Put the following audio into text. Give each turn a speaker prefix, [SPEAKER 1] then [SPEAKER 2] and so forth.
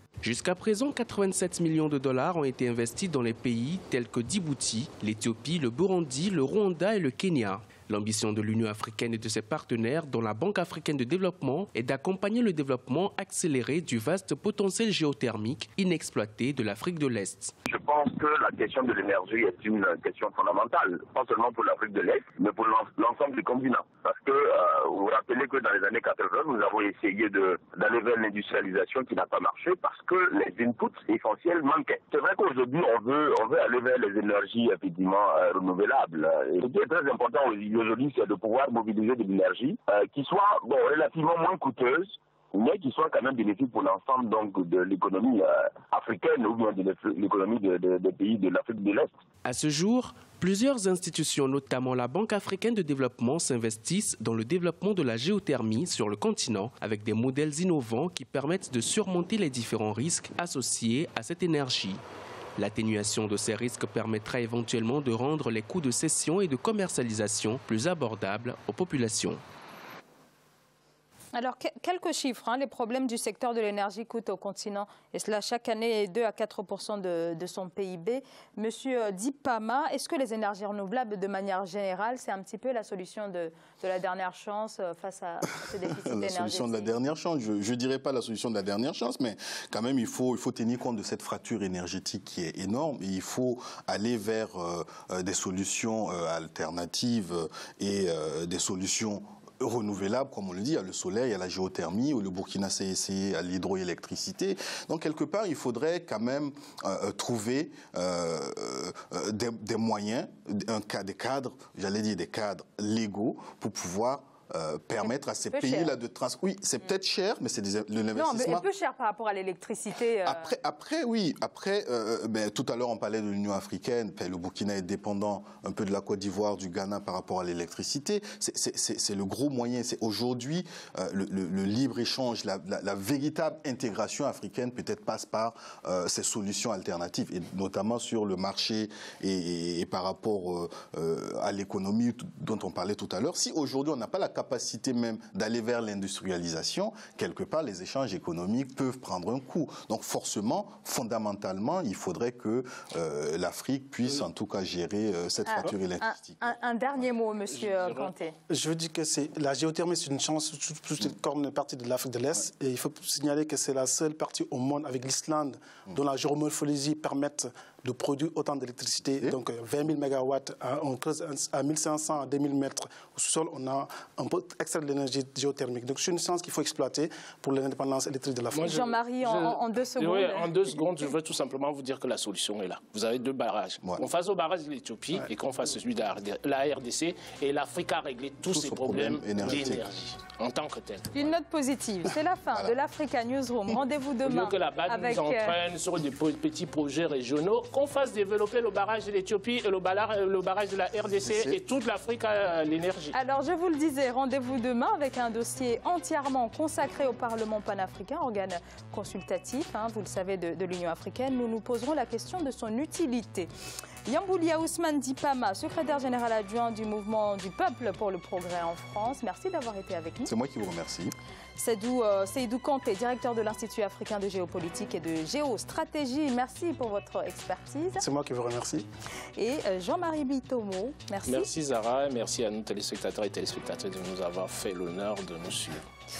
[SPEAKER 1] Jusqu'à présent, 87 millions de dollars ont été investis dans les pays tels que Djibouti, l'Éthiopie, le Burundi, le Rwanda et le Kenya. L'ambition de l'Union africaine et de ses partenaires, dont la Banque africaine de développement, est d'accompagner le développement accéléré du vaste potentiel géothermique inexploité de l'Afrique de l'Est.
[SPEAKER 2] Je pense que la question de l'énergie est une question fondamentale, pas seulement pour l'Afrique de l'Est, mais pour l'ensemble du continent. Parce que euh, vous vous rappelez que dans les années 80, nous avons essayé d'aller vers l'industrialisation qui n'a pas marché parce que les inputs essentiels manquaient. C'est vrai qu'aujourd'hui, on veut, aller vers les énergies euh, renouvelables. Ce qui est très important aujourd'hui, aujourd'hui, c'est de pouvoir mobiliser de l'énergie euh, qui soit relativement moins coûteuse, mais qui soit quand même bénéfique pour l'ensemble donc de l'économie euh, africaine ou bien de l'économie des pays de l'Afrique de l'Est.
[SPEAKER 1] À ce jour, plusieurs institutions, notamment la Banque africaine de développement, s'investissent dans le développement de la géothermie sur le continent avec des modèles innovants qui permettent de surmonter les différents risques associés à cette énergie. L'atténuation de ces risques permettra éventuellement de rendre les coûts de cession et de commercialisation plus abordables aux populations.
[SPEAKER 3] Alors, quelques chiffres. Hein. Les problèmes du secteur de l'énergie coûtent au continent, et cela chaque année, 2 à 4 de, de, son PIB. Monsieur Dipama, est-ce que les énergies renouvelables, de manière générale, c'est un petit peu la solution de, de la dernière chance euh, face à ce déficit énergétique?
[SPEAKER 4] La solution de la dernière chance, je ne dirais pas la solution de la dernière chance, mais quand même, il faut, il faut tenir compte de cette fracture énergétique qui est énorme. Et il faut aller vers euh, euh, des solutions alternatives et des solutions renouvelables, comme on le dit, il y a le soleil, il y a la géothermie, ou le Burkina s'est essayé à l'hydroélectricité. Donc quelque part, il faudrait quand même euh, euh, trouver euh, des, moyens, un, des cadres, j'allais dire des cadres légaux pour pouvoir euh, permettre à ces pays-là de trans. Oui, c'est mm. peut-être cher, mais c'est de l'investissement. Non, mais
[SPEAKER 3] un peu cher par rapport à l'électricité.
[SPEAKER 4] Euh. Après, après, oui. Après, euh, ben, tout à l'heure, on parlait de l'Union africaine. Ben, le Burkina est dépendant un peu de la Côte d'Ivoire, du Ghana par rapport à l'électricité. C'est le gros moyen. C'est aujourd'hui le, le, libre échange, la, la, véritable intégration africaine peut-être passe par ces solutions alternatives, et notamment sur le marché et, et par rapport à l'économie dont on parlait tout à l'heure. Si aujourd'hui on n'a pas la capacité même d'aller vers l'industrialisation, quelque part, les échanges économiques peuvent prendre un coup. Donc forcément, fondamentalement, il faudrait que euh, l'Afrique puisse en tout cas gérer euh, cette facture électrique.
[SPEAKER 3] Un, dernier mot, Monsieur Kanté.
[SPEAKER 5] Je veux dire que la géothermie, c'est une chance, comme une partie de l'Afrique de l'Est. Et il faut signaler que c'est la seule partie au monde avec l'Islande dont la géomorphologie permet de produire autant d'électricité. Donc 20 000 MW, on creuse à 1500 à 2000 mètres au sol, on a un peu extrait de l'énergie géothermique. Donc c'est une chance qu'il faut exploiter pour l'indépendance électrique de la France.
[SPEAKER 3] Jean-Marie, en, deux secondes. Oui,
[SPEAKER 6] en deux secondes, je veux tout simplement vous dire que la solution est là. Vous avez deux barrages. On fasse au barrage de l'Éthiopie et qu'on fasse celui de la RDC. Et l'Afrique a réglé tous ses problèmes d'énergie en tant que tel.
[SPEAKER 3] Une note positive. C'est la fin de l'Africa Newsroom. Rendez-vous demain.
[SPEAKER 6] que la BAD
[SPEAKER 3] avec...
[SPEAKER 6] nous entraîne sur des petits projets régionaux qu'on fasse développer le barrage de l'Éthiopie et le barrage de la RDC et toute l'Afrique à l'énergie.
[SPEAKER 3] Alors, je vous le disais, rendez-vous demain avec un dossier entièrement consacré au Parlement panafricain, organe consultatif, hein, vous le savez, de, de l'Union africaine. Nous nous poserons la question de son utilité. Yamboulia Ousmane Dipama, secrétaire général adjoint du mouvement du peuple pour le progrès en France. Merci d'avoir été avec nous.
[SPEAKER 4] C'est moi qui vous remercie.
[SPEAKER 3] Seydou, euh, Seydou Kanté, directeur de l'Institut africain de géopolitique et de géostratégie. Merci pour votre expertise.
[SPEAKER 5] C'est moi qui vous remercie.
[SPEAKER 3] Et euh, Jean-Marie Bitomo, merci.
[SPEAKER 6] Merci Zara, merci à nous téléspectateurs et téléspectatrices de nous avoir fait l'honneur de nous suivre.